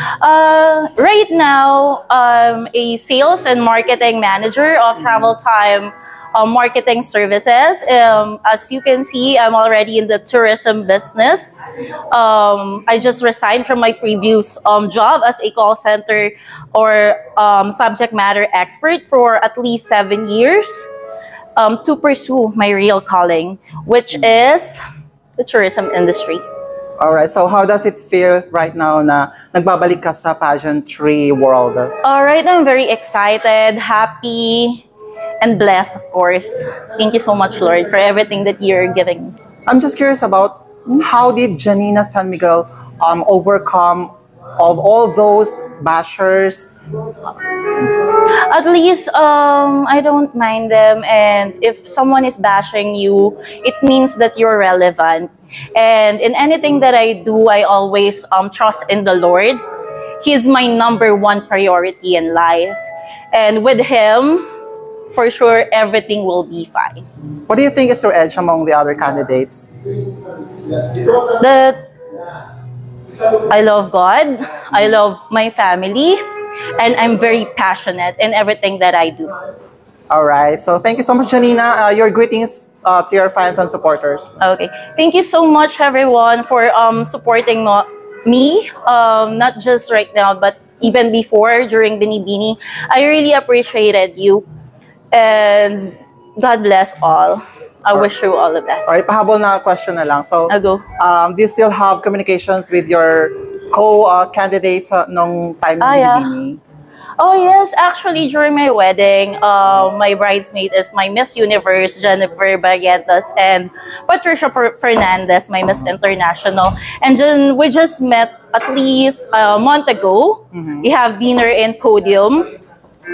Uh, right now, um, a sales and marketing manager of Travel Time uh, Marketing Services. Um, as you can see, I'm already in the tourism business. Um, I just resigned from my previous um, job as a call center or um, subject matter expert for at least seven years um, to pursue my real calling, which is the tourism industry. Alright, so how does it feel right now na nagbabalik ka sa pageantry world? Alright, I'm very excited, happy, and blessed, of course. Thank you so much, Lord, for everything that you're giving. I'm just curious about how did Janina San Miguel um, overcome of all those bashers? At least um, I don't mind them, and if someone is bashing you, it means that you're relevant. And in anything that I do, I always um, trust in the Lord. He's my number one priority in life. And with Him, for sure, everything will be fine. What do you think is your edge among the other candidates? That I love God, I love my family, and I'm very passionate in everything that I do. All right. So thank you so much, Janina. Uh, your greetings uh, to your fans and supporters. Okay. Thank you so much, everyone, for um, supporting mo- me. Um, not just right now, but even before during Binibini. I really appreciated you. And God bless all. I wish you all the best. All right. Pahabol na question na lang. So, I'll go. um, do you still have communications with your co-candidates uh, nung time Ah, yeah. Binibini? Oh yes, actually during my wedding, uh, my bridesmaid is my Miss Universe Jennifer Barrientos and Patricia Per- Fernandez, my Miss International. And then we just met at least a month ago. We have dinner in Podium,